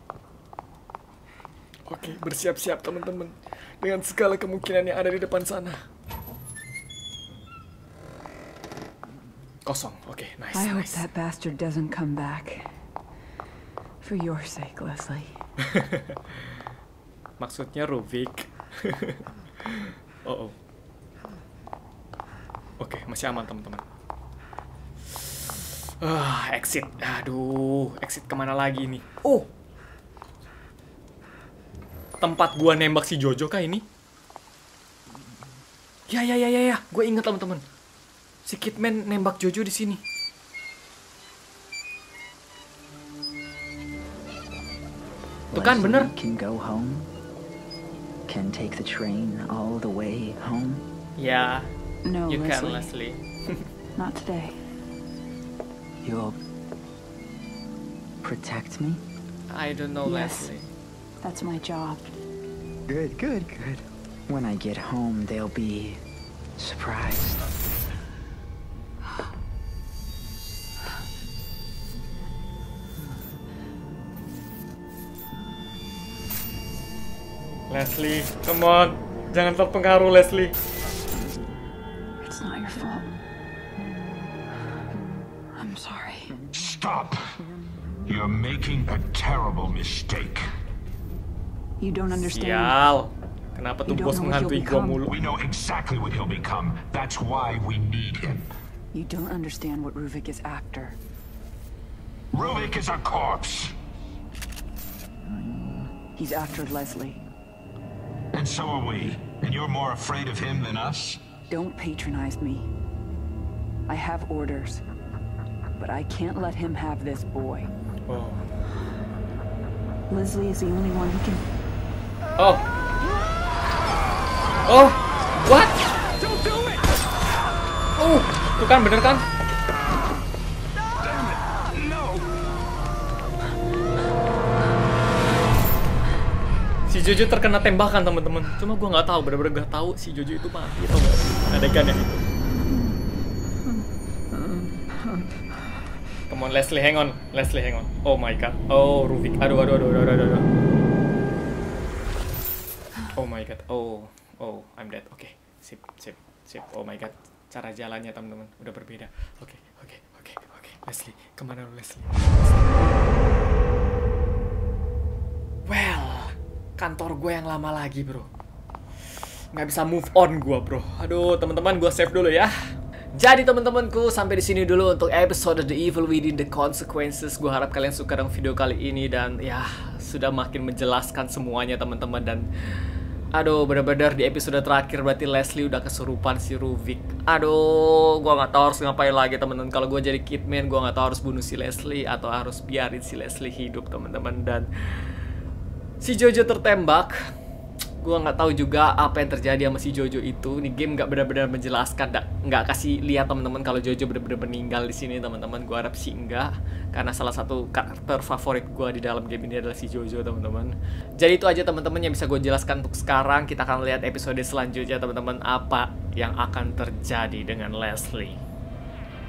Oke, bersiap-siap teman-teman dengan segala kemungkinan yang ada di depan sana. Kosong. Oke, nice, I hope nice. that bastard doesn't come back. For your sake, Leslie. Maksudnya Ruvik. oh, oh. Oke, masih aman teman-teman. Ah, exit. Aduh, exit ke mana lagi nih? Oh, tempat gua nembak si Jojo kah ini? Ya ya ya ya ya, gue inget teman-teman. Si Kidman nembak Jojo di sini. Tuh kan bener. Can go home. Can take the train all the way home. Ya, No, you can Leslie. Leslie. Not today. You'll protect me. I don't know Yes. Leslie. That's my job. Good, good, good. When I get home, they'll be surprised. Leslie, come on. Jangan terpengaruh, Leslie. It's not your fault. I'm sorry. Stop. You're making a terrible mistake. You don't understand. Sial. Kenapa tuh bos menghantui gua mulu? We know exactly what he'll become. That's why we need him. You don't understand what Ruvik is after. Ruvik is a corpse. He's after Leslie and so are we. And you're more afraid of him than us? Don't patronize me. I have orders. But I can't let him have this boy. Oh. Leslie is the only one who can. Oh. Oh. What? Don't do it. Oh, tuh kan bener kan? Jojo terkena tembakan teman-teman. Cuma gua nggak tahu, bener-bener nggak tahu si Jojo itu mati tau nggak? Adegan yang. Come on Leslie, hang on. Leslie, hang on. Oh my god. Oh, Ruvik. Aduh, aduh, aduh, aduh, aduh, aduh. Oh my god. Oh, oh, I'm dead. Oke, sip, sip, sip. Oh my god. Cara jalannya teman-teman udah berbeda. Oke, oke, oke, oke. Leslie, ke mana lu Leslie? Well, kantor gue yang lama lagi bro. Nggak bisa move on gue bro. Aduh, teman-teman gue save dulu ya. Jadi teman-temanku sampai di sini dulu untuk episode The Evil Within the Consequences. Gue harap kalian suka dengan video kali ini dan ya sudah makin menjelaskan semuanya teman-teman dan Aduh, bener-bener di episode terakhir berarti Leslie udah kesurupan si Ruvik. Aduh, gua nggak tahu harus ngapain lagi teman-teman. Kalau gua jadi Kidman, gua nggak tahu harus bunuh si Leslie atau harus biarin si Leslie hidup teman-teman dan si Jojo tertembak. Gua nggak tahu juga apa yang terjadi sama si Jojo itu. Ini game nggak benar-benar menjelaskan, nggak kasih lihat teman-teman kalau Jojo benar-benar meninggal di sini teman-teman. Gua harap sih enggak, karena salah satu karakter favorit gua di dalam game ini adalah si Jojo teman-teman. Jadi itu aja teman-teman yang bisa gue jelaskan untuk sekarang. Kita akan lihat episode selanjutnya teman-teman apa yang akan terjadi dengan Leslie.